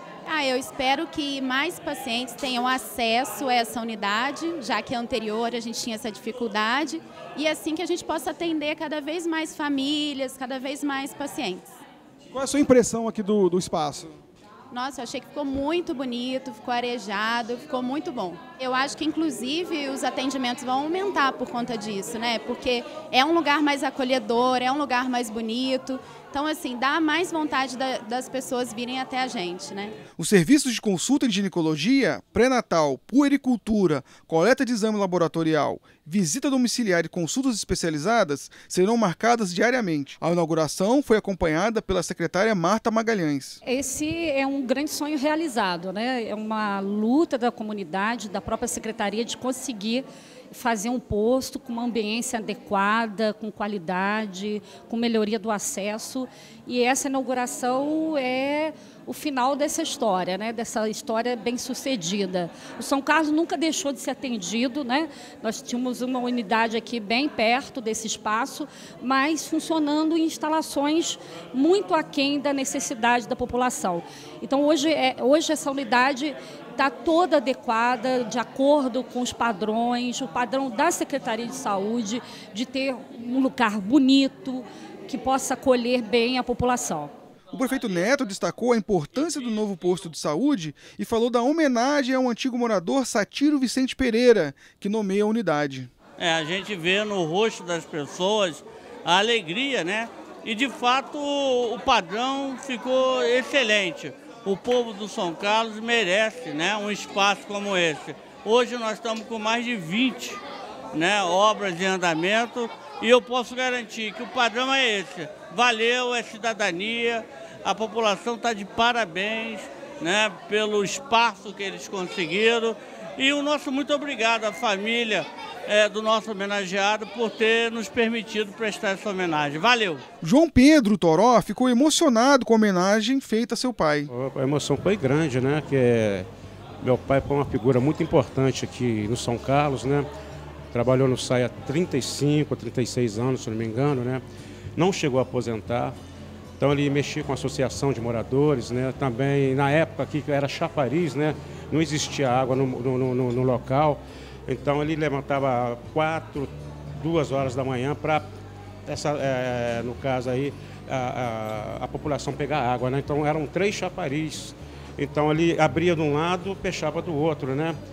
Ah, eu espero que mais pacientes tenham acesso a essa unidade, já que anterior a gente tinha essa dificuldade, e assim que a gente possa atender cada vez mais famílias, cada vez mais pacientes. Qual é a sua impressão aqui do, do espaço? Nossa, eu achei que ficou muito bonito, ficou arejado, ficou muito bom. Eu acho que, inclusive, os atendimentos vão aumentar por conta disso, né? Porque é um lugar mais acolhedor, é um lugar mais bonito. Então, assim, dá mais vontade da, das pessoas virem até a gente, né? Os serviços de consulta em ginecologia, pré-natal, puericultura, coleta de exame laboratorial, visita domiciliar e consultas especializadas serão marcadas diariamente. A inauguração foi acompanhada pela secretária Marta Magalhães. Esse é um grande sonho realizado, né? É uma luta da comunidade, da própria secretaria de conseguir fazer um posto com uma ambiência adequada, com qualidade, com melhoria do acesso. E essa inauguração é o final dessa história, né? dessa história bem sucedida. O São Carlos nunca deixou de ser atendido, né? nós tínhamos uma unidade aqui bem perto desse espaço, mas funcionando em instalações muito aquém da necessidade da população. Então, hoje, é, hoje essa unidade está toda adequada, de acordo com os padrões, o padrão da Secretaria de Saúde, de ter um lugar bonito, que possa acolher bem a população. O prefeito Neto destacou a importância do novo posto de saúde e falou da homenagem ao antigo morador Satiro Vicente Pereira, que nomeia a unidade. É, a gente vê no rosto das pessoas a alegria, né? E de fato o padrão ficou excelente. O povo do São Carlos merece né, um espaço como esse. Hoje nós estamos com mais de 20 né, obras em andamento e eu posso garantir que o padrão é esse. Valeu, é cidadania, a população está de parabéns né, pelo espaço que eles conseguiram. E o nosso muito obrigado à família é, do nosso homenageado por ter nos permitido prestar essa homenagem. Valeu! João Pedro Toró ficou emocionado com a homenagem feita a seu pai. A emoção foi grande, né? Que é... meu pai foi uma figura muito importante aqui no São Carlos, né? Trabalhou no SAI há 35, 36 anos, se não me engano, né? Não chegou a aposentar. Então ele mexia com a associação de moradores, né? Também na época aqui que era chafariz, né? Não existia água no, no, no, no local. Então ele levantava quatro, duas horas da manhã para essa, é, no caso aí, a, a, a, população pegar água, né? Então eram três chafariz. Então ele abria de um lado, fechava do outro, né?